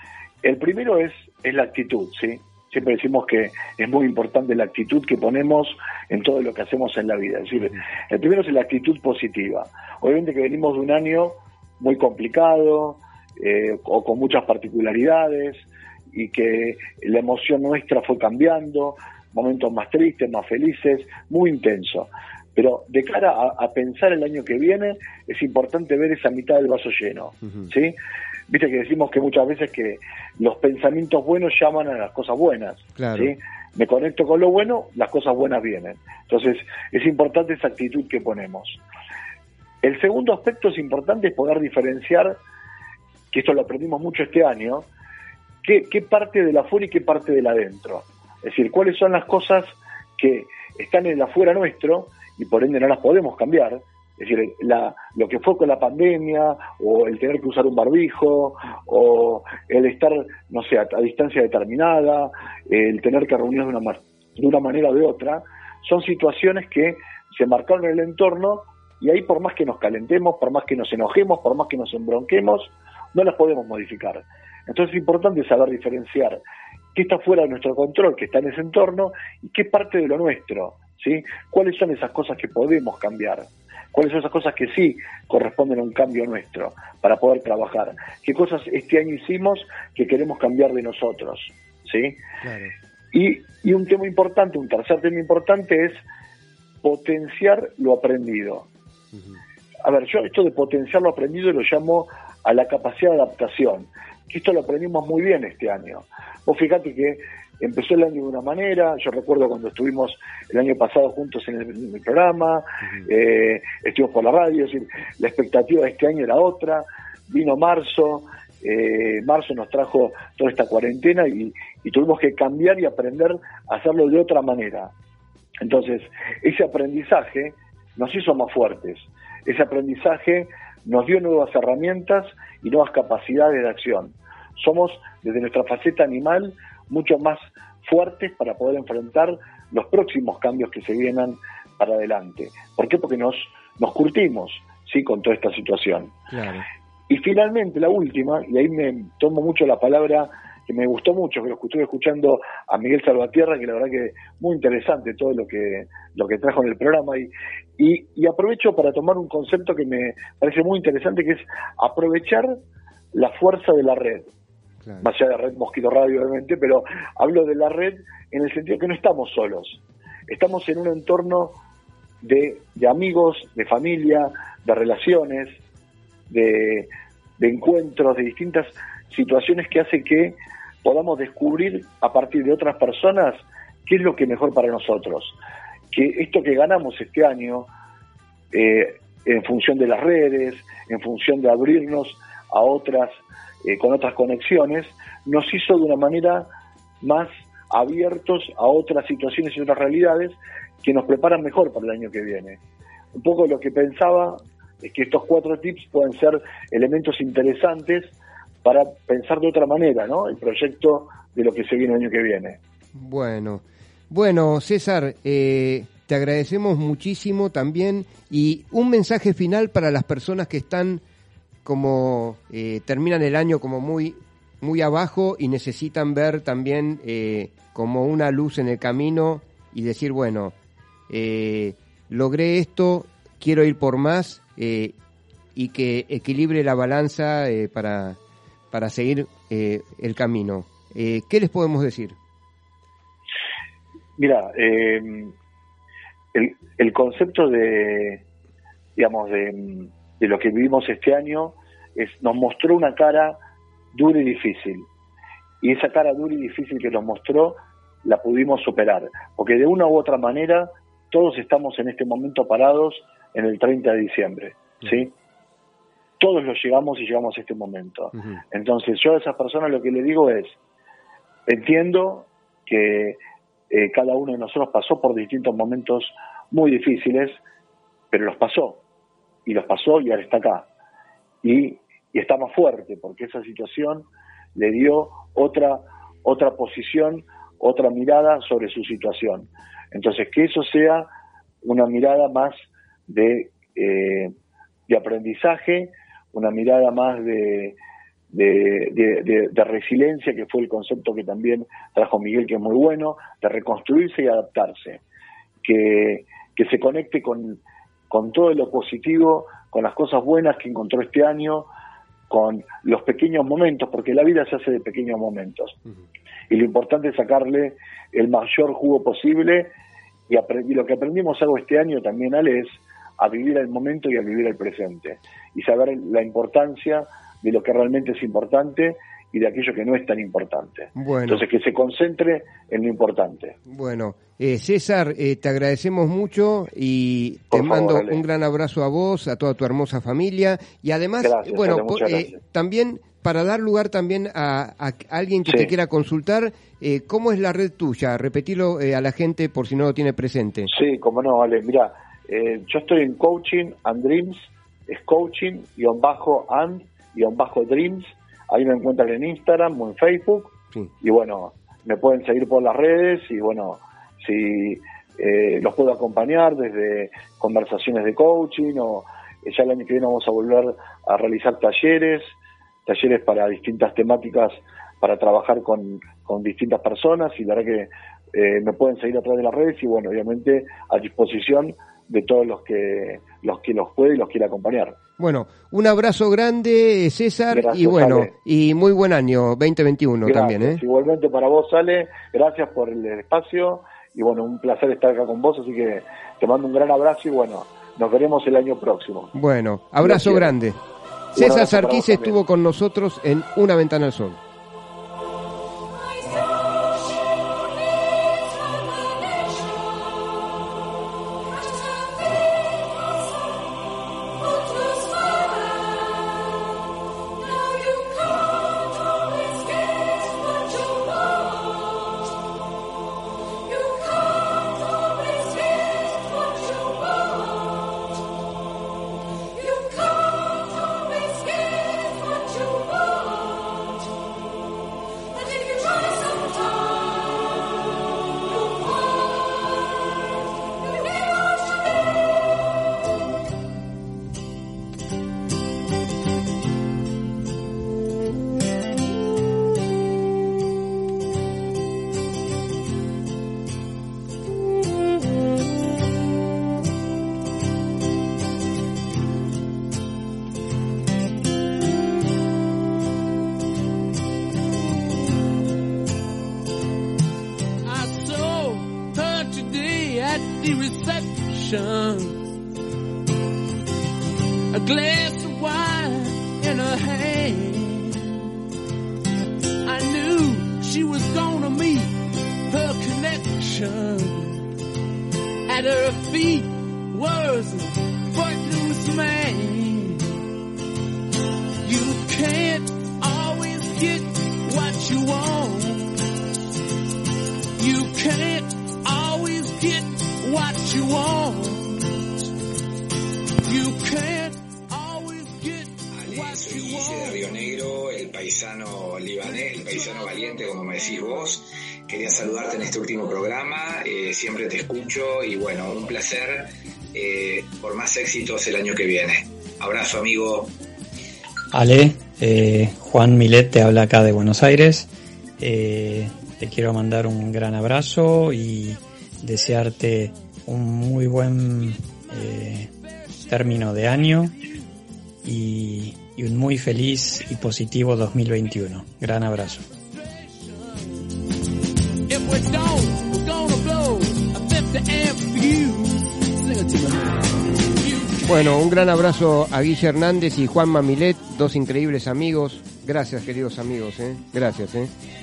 El primero es, es la actitud, ¿sí? Siempre decimos que es muy importante la actitud que ponemos en todo lo que hacemos en la vida. Es decir, el primero es la actitud positiva. Obviamente que venimos de un año muy complicado eh, o con muchas particularidades y que la emoción nuestra fue cambiando, momentos más tristes, más felices, muy intenso. Pero de cara a, a pensar el año que viene, es importante ver esa mitad del vaso lleno. ¿sí? Viste que decimos que muchas veces que los pensamientos buenos llaman a las cosas buenas. Claro. ¿sí? Me conecto con lo bueno, las cosas buenas vienen. Entonces, es importante esa actitud que ponemos. El segundo aspecto es importante es poder diferenciar, que esto lo aprendimos mucho este año, qué, qué parte de la afuera y qué parte del adentro. Es decir, cuáles son las cosas que están en el afuera nuestro y por ende no las podemos cambiar, Es decir, la, lo que fue con la pandemia, o el tener que usar un barbijo, o el estar, no sé, a, distancia determinada, el tener que reunirnos de una, de una manera o de otra, son situaciones que se marcaron en el entorno y ahí por más que nos calentemos, por más que nos enojemos, por más que nos embronquemos, no las podemos modificar. Entonces es importante saber diferenciar qué está fuera de nuestro control, que está en ese entorno, y qué parte de lo nuestro, ¿sí? ¿Cuáles son esas cosas que podemos cambiar? ¿Cuáles son esas cosas que sí corresponden a un cambio nuestro para poder trabajar? ¿Qué cosas este año hicimos que queremos cambiar de nosotros? ¿Sí? Claro. Y, y un tema importante, un tercer tema importante es potenciar lo aprendido. A ver, yo esto de potenciar lo aprendido lo llamo a la capacidad de adaptación, esto lo aprendimos muy bien este año. Vos fíjate que empezó el año de una manera, yo recuerdo cuando estuvimos el año pasado juntos en el, en el programa, eh, estuvimos por la radio, es decir, la expectativa de este año era otra, vino marzo, eh, marzo nos trajo toda esta cuarentena y, y tuvimos que cambiar y aprender a hacerlo de otra manera. Entonces, ese aprendizaje nos hizo más fuertes. Ese aprendizaje nos dio nuevas herramientas y nuevas capacidades de acción. Somos, desde nuestra faceta animal, mucho más fuertes para poder enfrentar los próximos cambios que se vienen para adelante. ¿Por qué? Porque nos, nos curtimos ¿sí? con toda esta situación. Claro. Y finalmente, la última, y ahí me tomo mucho la palabra que me gustó mucho, que lo estuve escuchando a Miguel Salvatierra, que la verdad que muy interesante todo lo que lo que trajo en el programa. Y, y, y aprovecho para tomar un concepto que me parece muy interesante, que es aprovechar la fuerza de la red, más allá de Red Mosquito Radio obviamente, pero hablo de la red en el sentido que no estamos solos, estamos en un entorno de, de amigos, de familia, de relaciones, de, de encuentros, de distintas situaciones que hace que podamos descubrir a partir de otras personas qué es lo que mejor para nosotros. Que esto que ganamos este año, eh, en función de las redes, en función de abrirnos a otras, eh, con otras conexiones, nos hizo de una manera más abiertos a otras situaciones y otras realidades que nos preparan mejor para el año que viene. Un poco lo que pensaba es que estos cuatro tips pueden ser elementos interesantes para pensar de otra manera, ¿no? El proyecto de lo que se viene el año que viene. Bueno, bueno, César, eh, te agradecemos muchísimo también y un mensaje final para las personas que están como eh, terminan el año como muy muy abajo y necesitan ver también eh, como una luz en el camino y decir bueno logré esto quiero ir por más y que equilibre la balanza para para seguir eh, el camino Eh, qué les podemos decir Mira, eh, el, el concepto de, digamos, de, de lo que vivimos este año es, nos mostró una cara dura y difícil. Y esa cara dura y difícil que nos mostró la pudimos superar. Porque de una u otra manera todos estamos en este momento parados en el 30 de diciembre. ¿sí? Todos lo llegamos y llegamos a este momento. Entonces yo a esas personas lo que le digo es, entiendo que eh, cada uno de nosotros pasó por distintos momentos muy difíciles, pero los pasó, y los pasó y ahora está acá. Y, y está más fuerte, porque esa situación le dio otra, otra posición, otra mirada sobre su situación. Entonces, que eso sea una mirada más de, eh, de aprendizaje, una mirada más de, de, de, de- de resiliencia, que fue el concepto que también trajo Miguel, que es muy bueno, de reconstruirse y adaptarse, que, que se conecte con, con todo lo positivo, con las cosas buenas que encontró este año, con los pequeños momentos, porque la vida se hace de pequeños momentos. Y lo importante es sacarle el mayor jugo posible. Y, y lo que aprendimos algo este año también, Ale, es a vivir el momento y a vivir el presente. Y saber la importancia de lo que realmente es importante y de aquello que no es tan importante. Bueno. Entonces, que se concentre en lo importante. Bueno, eh, César, eh, te agradecemos mucho y Por te favor, mando un gran abrazo a vos, a toda tu hermosa familia y además, Gracias, bueno, eh, también para dar lugar también a, a alguien que Sí. te quiera consultar, eh, ¿cómo es la red tuya? Repetirlo eh, a la gente por si no lo tiene presente. Sí, como no, Ale. Mira, eh, yo estoy en Coaching and Dreams, es coaching, guion bajo and, guion bajo dreams. Ahí me encuentran en Instagram o en Facebook. Sí. Y bueno, me pueden seguir por las redes y bueno, si eh, los puedo acompañar desde conversaciones de coaching o eh, ya el año que viene vamos a volver a realizar talleres, talleres para distintas temáticas para trabajar con, con distintas personas y la verdad que eh, me pueden seguir a través de las redes y bueno, obviamente a disposición de todos los que los que los puede y los quiere acompañar. Bueno, un abrazo grande, César, Gracias, y bueno, Ale. y muy buen año 2021 Gracias. también, ¿eh? Igualmente para vos, Ale, gracias por el espacio y bueno, un placer estar acá con vos, así que te mando un gran abrazo y bueno, nos veremos el año próximo. Bueno, abrazo grande. César Sarquís estuvo con nosotros en Una Ventana al Sol. Connection. At her feet was a footloose man. You can't always get what you want. You can't always get what you want. You can't always get what you want. Río Negro, el paisano libanés, el paisano valiente, como me decís vos. Quería saludarte en este último programa, eh, siempre te escucho y bueno, un placer eh, por más éxitos el año que viene. Abrazo amigo. Ale, eh, Juan Milet te habla acá de Buenos Aires. Te quiero mandar un gran abrazo y desearte un muy buen término de año y un muy feliz y positivo 2021. Gran abrazo. Blow a 50 amp fuse. Sing it to me. Bueno, un gran abrazo a Guille Hernández y Juan Mamilet, dos increíbles amigos. Gracias, queridos amigos, ¿eh? Gracias, ¿eh?